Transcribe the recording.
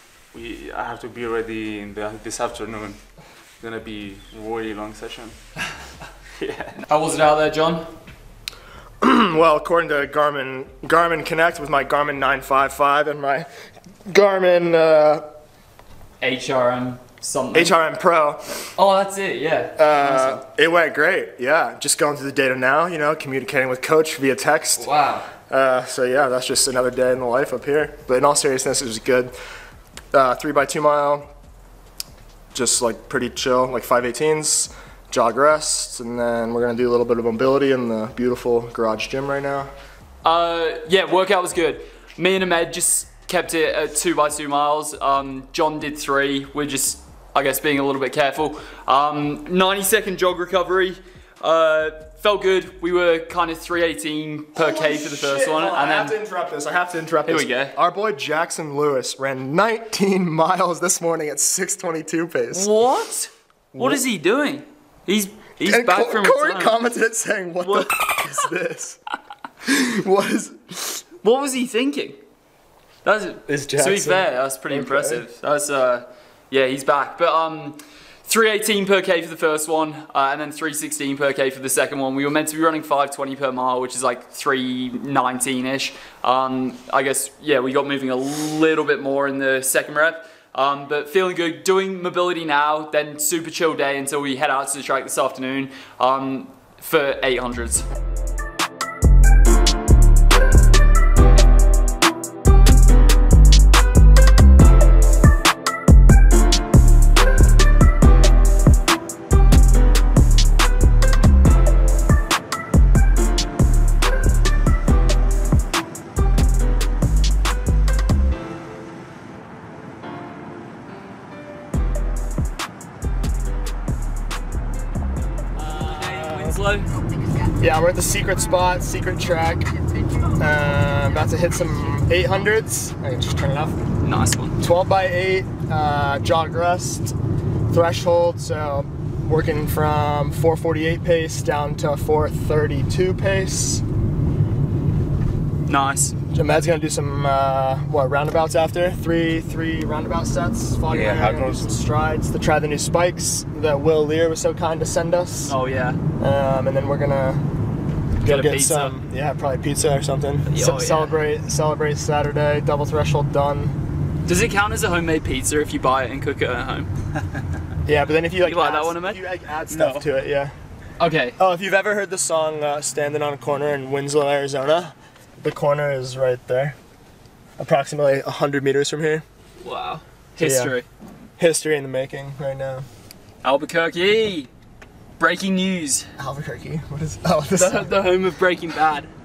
we, I have to be ready in the, this afternoon. It's gonna be a really long session. yeah. How was it out there, John? well, according to Garmin, Garmin Connect with my Garmin 955 and my Garmin uh, HRM something. HRM Pro, oh, that's it. Yeah. uh, it went great. Yeah, just going through the data now. You know, communicating with coach via text. wow. Uh, so yeah, that's just another day in the life up here. But in all seriousness, it was good. Uh, three by two mile, just like pretty chill, like 518s, jog rest, and then we're gonna do a little bit of mobility in the beautiful garage gym right now. Uh, yeah, workout was good. Me and Ahmed just kept it at two by two miles. Um, John did three. We're just, I guess, being a little bit careful. Um, 90 second jog recovery. Uh, felt good. We were kind of 318 per K for the first Shit, one. hold And I have to then, interrupt this. I have to interrupt Here this. we go. Our boy Jackson Lewis ran 19 miles this morning at 6:22 pace. what? What is he doing? He's, he's and back Co- from Corey retirement. commented saying, "What, What? the f- is this? what is?" What was he thinking? That's Is to be Jackson- fair, that's pretty Okay. impressive. That's uh, yeah, he's back. But um, 318 per k for the first one, uh, and then 316 per k for the second one. We were meant to be running 520 per mile, which is like 319 ish. Um, I guess yeah, we got moving a little bit more in the second rep. Um, but feeling good, doing mobility now, then super chill day until we head out to the track this afternoon um, for 800s. Secret spot, secret track. Uh, about to hit some 800s. I can just turn it off. Nice one. 12 by 8, uh, jog rest, threshold. So working from 448 pace down to 432 pace. Nice. Ahmed's gonna do some uh, what roundabouts after three tee roundabout sets. Following Yeah, there, hard gonna do rolls. some strides to try the new spikes that Will Leer was so kind to send us. Oh yeah. Um, and then we're gonna Get go a get pizza. some yeah probably pizza or something. Yeah, Ce- oh, yeah. Celebrate celebrate Saturday double threshold done. Does it count as a homemade pizza if you buy it and cook it at home? Yeah, but then if you like, You like add, that one, Ahmed? if you like, add stuff No. to it, yeah. Okay. Oh, if you've ever heard the song uh, "Standing on a Corner" in Winslow, Arizona, the corner is right there, approximately hundred meters from here. Wow. yeah. History. History in the making right now. Albuquerque. Breaking news. Albuquerque. What is? Oh, this. The, the home of Breaking Bad.